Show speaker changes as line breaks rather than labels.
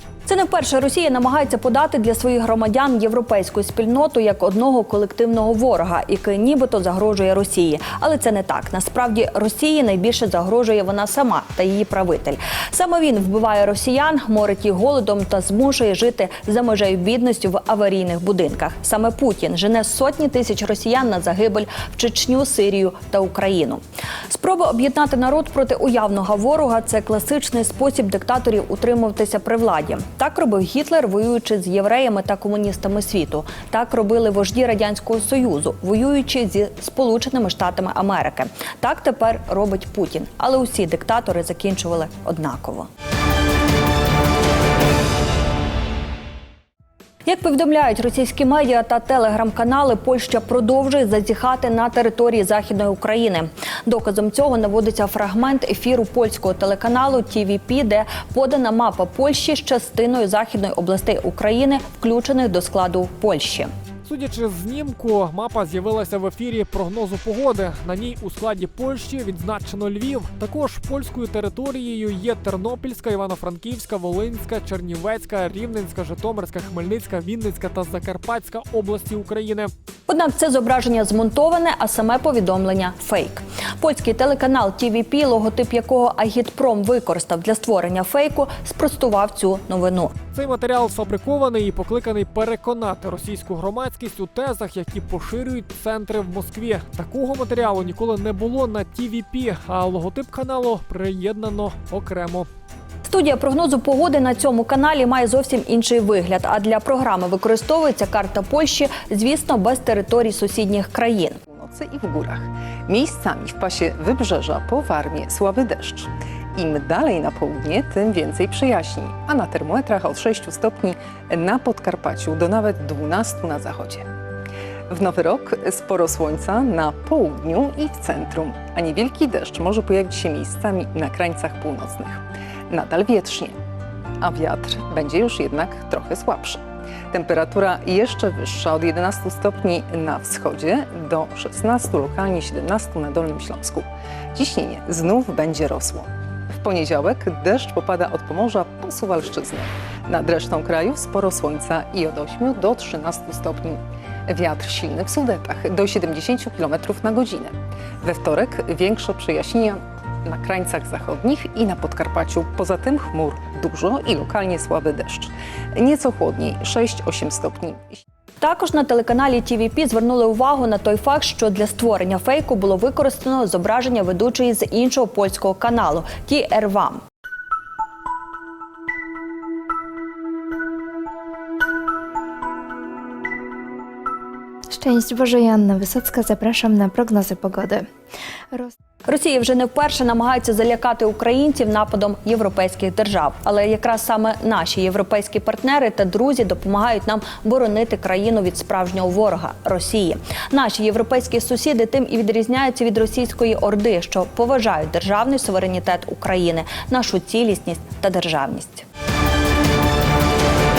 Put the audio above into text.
Це не вперше Росія намагається подати для своїх громадян європейську спільноту як одного колективного ворога, який нібито загрожує Росії. Але це не так. Насправді Росії найбільше загрожує вона сама та її правитель. Саме він вбиває росіян, морить їх голодом та змушує жити за межею бідності в аварійних будинках. Саме Путін жене сотні тисяч росіян на загибель в Чечню, Сирію та Україну. Спроба об'єднати народ проти уявного ворога це класичний спосіб диктаторів утримуватися при владі. Так робив Гітлер, воюючи з євреями та комуністами світу. Так робили вожді радянського союзу, воюючи зі Сполученими Штатами Америки. Так тепер робить Путін. Але усі диктатори закінчували однаково. Як повідомляють російські медіа та телеграм-канали, Польща продовжує зазіхати на території Західної України. Доказом цього наводиться фрагмент ефіру польського телеканалу TVP, де подана мапа Польщі з частиною західної областей України, включених до складу Польщі.
Судячи з знімку, мапа з'явилася в ефірі прогнозу погоди. На ній у складі Польщі відзначено Львів. Також польською територією є Тернопільська, Івано-Франківська, Волинська, Чернівецька, Рівненська, Житомирська, Хмельницька, Вінницька та Закарпатська області України.
Однак це зображення змонтоване, а саме повідомлення фейк. Польський телеканал TVP, логотип якого Агітпром використав для створення фейку, спростував цю новину.
Цей матеріал сфабрикований і покликаний переконати російську громадськість у тезах, які поширюють центри в Москві. Такого матеріалу ніколи не було на TVP, а логотип каналу приєднано окремо.
Студія прогнозу погоди на цьому каналі має зовсім інший вигляд. А для програми використовується карта Польщі, звісно, без територій сусідніх країн.
I w górach. Miejscami w pasie wybrzeża po Warmie słaby deszcz. Im dalej na południe, tym więcej przyjaźni, a na termometrach od 6 stopni na Podkarpaciu do nawet 12 na zachodzie. W nowy rok sporo słońca na południu i w centrum, a niewielki deszcz może pojawić się miejscami na krańcach północnych. nadal wietrznie, a wiatr będzie już jednak trochę słabszy. Temperatura jeszcze wyższa od 11 stopni na wschodzie do 16, lokalnie 17 na Dolnym Śląsku. Ciśnienie znów będzie rosło. W poniedziałek deszcz popada od Pomorza po Suwalszczyznę. Nad resztą kraju sporo słońca i od 8 do 13 stopni. Wiatr silny w Sudetach do 70 km na godzinę. We wtorek większe przejaśnienia na krańcach zachodnich i na Podkarpaciu. Poza tym chmur dużo i lokalnie słaby deszcz. Nieco chłodniej 6-8 stopni.
Також на телеканалі TVP звернули увагу на той факт, що для створення фейку було використано зображення ведучої з іншого польського каналу Ті Ервам.
Szczęść Boże, Joanna Wysocka. Zapraszam na prognozy pogody. Roz...
Росія вже не вперше намагається залякати українців нападом європейських держав, але якраз саме наші європейські партнери та друзі допомагають нам боронити країну від справжнього ворога Росії. Наші європейські сусіди тим і відрізняються від російської орди, що поважають державний суверенітет України, нашу цілісність та державність.